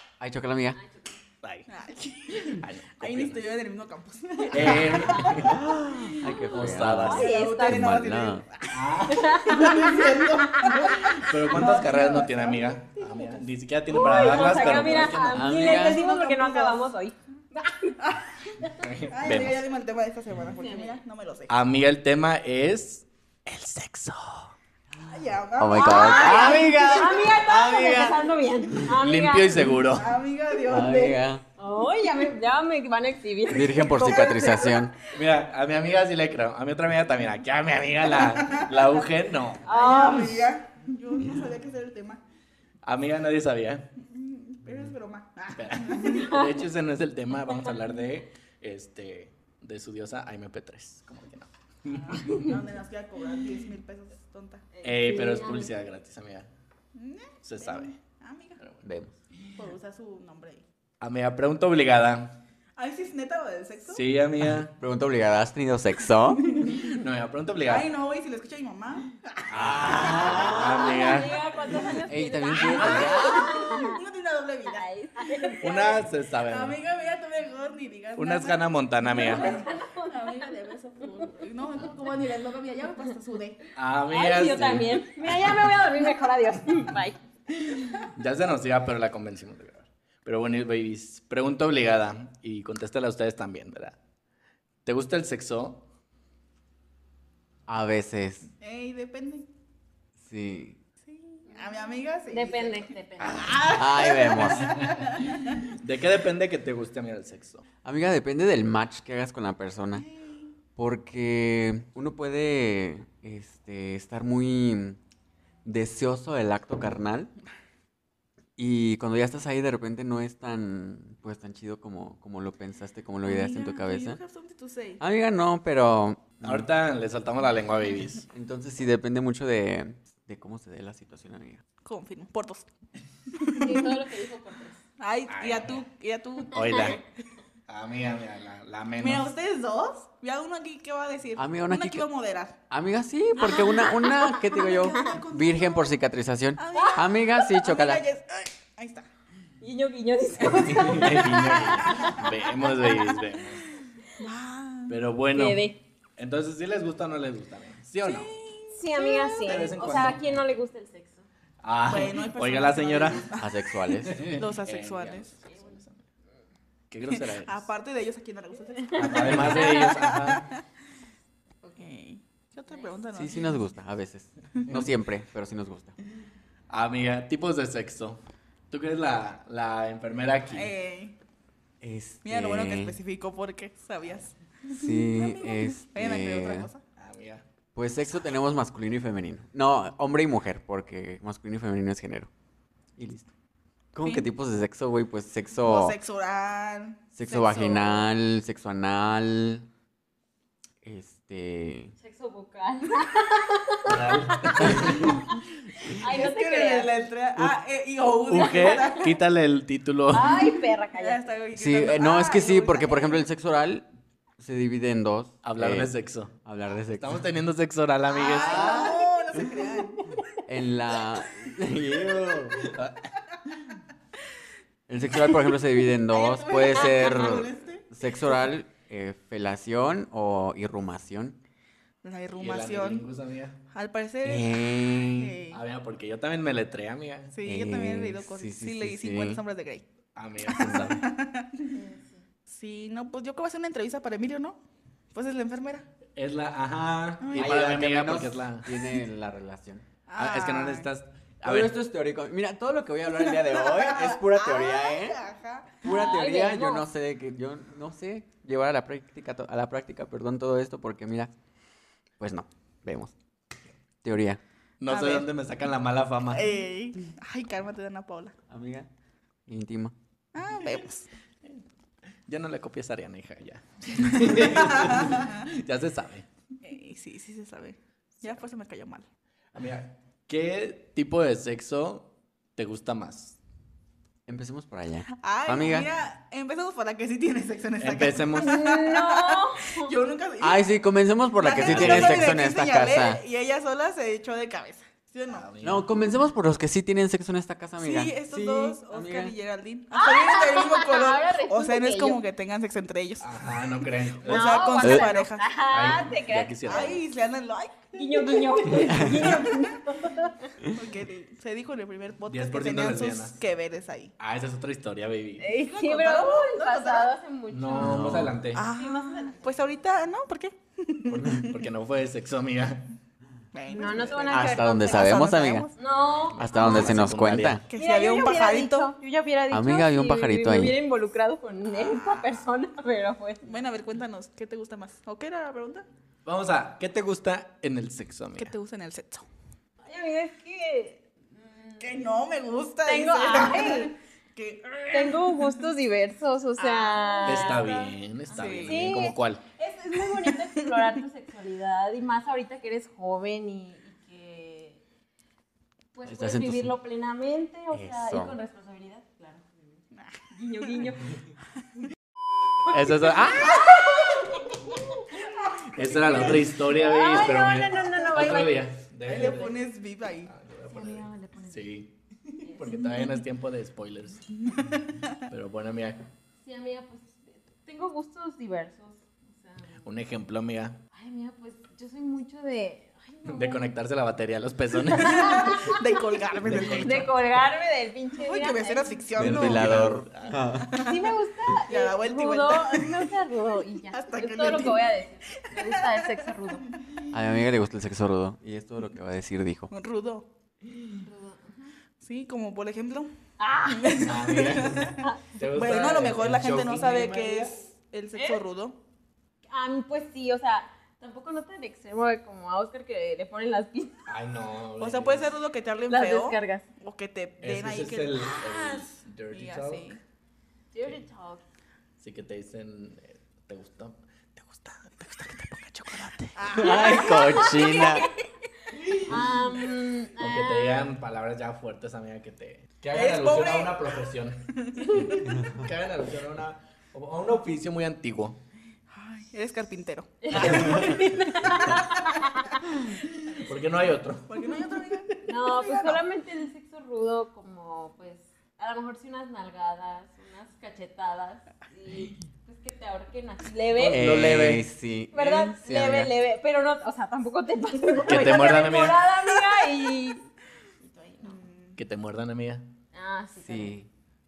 Ay, chocala, amiga. Ay, Ay, ay, no, Ahí ni estoy yo en el mismo campus. Eh, Ay, qué Osadas. fea. Ay, esta Qué no, mala. Pero ¿cuántas carreras no tiene, amiga? Ah, mira, Ni siquiera tiene para Ay, nos darlas, acá, pero. mira, amiga. sí, le decimos porque no acabamos hoy. Ay, Vemos. Ah. amiga, ya dime el tema de esta semana porque mira, no me lo sé. Amiga, el tema es el sexo. Ay, ya, Oh my vamos. god. Amiga, Amiga, estamos amiga. empezando bien. Amiga. Limpio y seguro. Amiga, Dios mío. Amiga. Ay, ya me, ya me van a exhibir. Virgen por cicatrización. Mira, a mi amiga sí le creo. A mi otra amiga también. Aquí a mi amiga la, la UG, no. Ah, Amiga, yo no sabía qué hacer el tema. Amiga, nadie sabía. Pero es broma. Ah, De hecho, ese no es el tema. Vamos a hablar de este de su diosa AMP3. Como que no. donde nos queda cobrar 10 mil pesos, tonta. Eh, pero es publicidad gratis, amiga. Mm, Se sabe. Amiga, Vemos. por usar su nombre ahí. Amiga, pregunta obligada. Ay, si es neta lo del sexo. Sí, amiga. Pregunta obligada, ¿has tenido sexo? No, amiga, pregunta Ay, obligada. no, güey, si lo escucha mi mamá. Amiga. Amiga, ¿cuántos años Ah, Ey, tienes? también quiero- Uno tiene una doble vida. Ay, Una se sabe. amiga. Amiga, mira, tú mejor ni digas. Una es nada. Hannah Montana, amiga. Amiga, de beso puro. No, como ni del loco, mira, ya me pasó sudé. Amiga, Ay, yo Ah, sí. también. Mira, ya me voy a dormir mejor, adiós. Bye. Ya se nos iba, pero la convencimos de grabar. Pero bueno, babies, pregunta obligada y contéstala a ustedes también, ¿verdad? ¿Te gusta el sexo? A veces, Ey, depende. sí. A mi amiga, sí. Depende, depende. Ah. Ay, vemos. ¿De qué depende que te guste a mí el sexo? Amiga, depende del match que hagas con la persona. Porque uno puede este, estar muy deseoso del acto carnal. Y cuando ya estás ahí, de repente no es tan, pues, tan chido como, como lo pensaste, como lo ideaste en tu Amiga, do you cabeza. have something to say? Ah, Amiga, no, pero... Mm. Ahorita le saltamos la lengua, babies. Entonces sí depende mucho de, de cómo se dé la situación, amiga. Confirmo. Por dos. Sí, todo lo que dijo por tres. Ay, Ay, y a tú, y a tú. Oíla. Amiga, Ah, mira, la, la menos. Mira, ustedes dos. Mira, uno aquí, ¿qué va a decir? Amiga, una Uno aquí aquí que- va a moderar. Amiga, sí, porque una, una, ¿qué te digo yo? Virgen por cicatrización. Amiga, sí, chocala. Amiga, yes. Ay, Ahí está. Guiño, guiño, dice. vemos, babies, vemos. Pero bueno. Bebé. Entonces, ¿sí les gusta o no les gusta? amiga? ¿Sí o no? Sí, amiga, sí. De vez en O sea, ¿a cuando. quién no le gusta el sexo? Ah, Bueno, hay personas oiga la que no señora. les Asexuales. Los Eh, asexuales. Ah, ya, los asexuales, amiga. Qué grosera eres. Aparte de ellos, ¿a quién no le gusta el sexo? Además de ellos, ajá. Ok. ¿Qué otra pregunta? no? Sí, sí nos gusta, a veces. No siempre, pero sí nos gusta. Ah, Eh. Amiga, tipos de sexo. Tú que eres la, la enfermera aquí. Ey. Mira lo bueno que Este, especificó porque sabías. Sí, Vayan a creer otra este. cosa. Ah, Amiga. Pues sexo tenemos masculino y femenino. No, hombre y mujer, porque masculino y femenino es género. Y listo. ¿Cómo Fin. que tipos de sexo, güey? Pues sexo. O sexo oral. Sexo vaginal, sexo anal. Este. Sexo vocal. Ay, no Es te que le, creas. le entré. Ah, eh, y o UG, quítale el título. Ah. Ay, perra, Ya calla. está, güey, Sí, quitando. eh, no, es Ah, que y sí, luego porque por también. ejemplo el sexo oral se divide en dos. Hablar eh, de sexo. Hablar de sexo. Estamos teniendo sexo oral, amigues. Ay, no, no se crean. En la. Ah. el sexo oral, por ejemplo, se divide en dos. Puede ser este, sexo oral, eh, felación o irrumación. La Y el irrumación. anilingus, amiga. Al parecer. Eh, eh, Ah, mira, porque yo también me letré, amiga. Ah, Sí, yo también he eh, leído cosas. sí, Sí, sí, sí, leí sí. 50 sombras de Grey. Amiga, se sabe. Sí, no, pues yo que voy a hacer una entrevista para Emilio, ¿no? Pues es la enfermera. Es la, ajá. Ay, y ay, para la mi que amiga, menos porque es la. Tiene pues, la relación. Ah, es que no Ay. necesitas. A Todo ver, esto es teórico. Mira, todo lo que voy a hablar el día de hoy es pura Ah. teoría, Ay, ¿eh? ajá. Pura Ay, teoría, yo veremos. no sé de que yo no sé llevar a la práctica to- a la práctica, perdón, todo esto porque mira, pues no, vemos. Teoría, no a sé ver. Eh. dónde me sacan la mala fama. Ah. Ey. Ay, cálmate, Dana Paula. amiga íntima. Ah, vemos. Ya no le copies a Ariana, hija, ya. ya se sabe. Ey, sí, sí se sabe. Ya pues se me cayó mal. Amiga, ¿qué tipo de sexo te gusta más? Empecemos por allá. Ay, Amiga. mira, empezamos por la que sí tiene sexo en esta casa. Empecemos. No. Yo nunca... Ay, sí, comencemos por la que sí gente tienen no sabe de sexo en qué esta señalé casa. Y ella sola se echó de cabeza. ¿Sí o no? Amiga. No, comencemos por los que sí tienen sexo en esta casa, amiga. Sí, estos Sí, dos, Oscar amiga. y Geraldine. Hasta vienen del mismo color. Ah, Ahora resulta O sea, no es que como yo- que tengan sexo entre ellos. Ajá, no creen. o sea, con guácala. sus parejas. Ajá, te ya creas. quisiera. Ay, se andan like. Guiño, guiño. Porque se dijo en el primer podcast que 10% tenían sus lesbianas. que veres ahí. Ah, esa es otra historia, baby. Ey, ¿No Sí, pero contaron? uy, ¿No pasado hace mucho. No, No. más adelante. Sí, Ah, más o menos. pues ahorita, ¿no? ¿Por qué? Porque, porque no fue de sexo, amiga. Bueno, No, no tengo nada que ver Hasta con donde sexo. sabemos, donde amiga. sabemos. No. Hasta donde La se nos secundaria. cuenta. Que si Mira, había yo un ya hubiera pajarito. dicho, yo ya hubiera dicho. Amiga, había un si pajarito Me ahí. hubiera involucrado con esta persona, pero pues. Bueno, a ver, cuéntanos, ¿qué te gusta más? ¿O qué era la pregunta? Vamos a, ¿qué te gusta en el sexo, amiga? ¿Qué te gusta en el sexo? Ay, amiga, es que. mm, Que no me gusta. Tengo. dice. ay, Que- tengo gustos diversos, o sea. Está bien, está Sí. bien. Sí. ¿Cómo cuál? Es, es muy bonito explorar tu sexualidad y más ahorita que eres joven y, y que pues Estás puedes en tu- vivirlo plenamente, o sea, Eso. y con responsabilidad, claro. Guiño, guiño. Esa es... ¡Ah! Esa era la otra historia, baby. Ay, pero no, mira, no, no, no, no, bye, Otro bye. día. Ahí Déjame- le pones viva ahí. le voy a poner- Amiga, le pones- Sí, porque todavía no es tiempo de spoilers. Pero bueno, amiga, Sí, amiga, pues tengo gustos diversos. O sea, un ejemplo, amiga, ay, amiga, pues yo soy mucho de. Ay, no. de conectarse la batería a los pezones. De colgarme del colchón. De colgarme del pinche. Uy, que me hacía ay, asfixión. no. Ventilador. Sí me gusta. Y a la eh, vuelta y rudo, vuelta. sí me gusta rudo y ya. Hasta es que todo le lo que di- voy a decir. Me gusta el sexo rudo. A mi amiga le gusta el sexo rudo y esto es lo que va a decir dijo. Rudo. Sí, como por ejemplo. Amiga, ¿te gusta Bueno, a lo mejor el la gente no choking, sabe amiga? qué es el sexo ¿Eh? rudo. A mí, pues sí, o sea, tampoco no tan extremo de como a Oscar que le ponen las pin- Ay, no. O sea, puede ser rudo que te hablen las feo. descargas. O que te Ese den ahí es que. el, el Y dirty talk. así. Dirty talk. Así que te dicen, eh, ¿te gustó? ¿Te gusta? Ah. ¿Te gusta que te ponga chocolate? Ay, cochina. Am, eh, O que te digan palabras ya fuertes, amiga, que te... Que hagan Eres alusión a pobre. una profesión. que hagan alusión a, una, a un oficio muy antiguo. Ay, eres carpintero. Porque no hay otro. Porque no hay otra amiga. no, pues solamente el sexo rudo, como pues, a lo mejor sí unas nalgadas, unas cachetadas, y pues que te ahorquen así leve. Eh, Lo leve. Ey, Sí. ¿Verdad? Sí, leve, amiga. leve. Pero no, o sea, tampoco te pases. Que te muerdan, amiga. temporada, amiga. Y. y tú ahí, no. Que te muerdan, amiga. Ah, sí. Sí.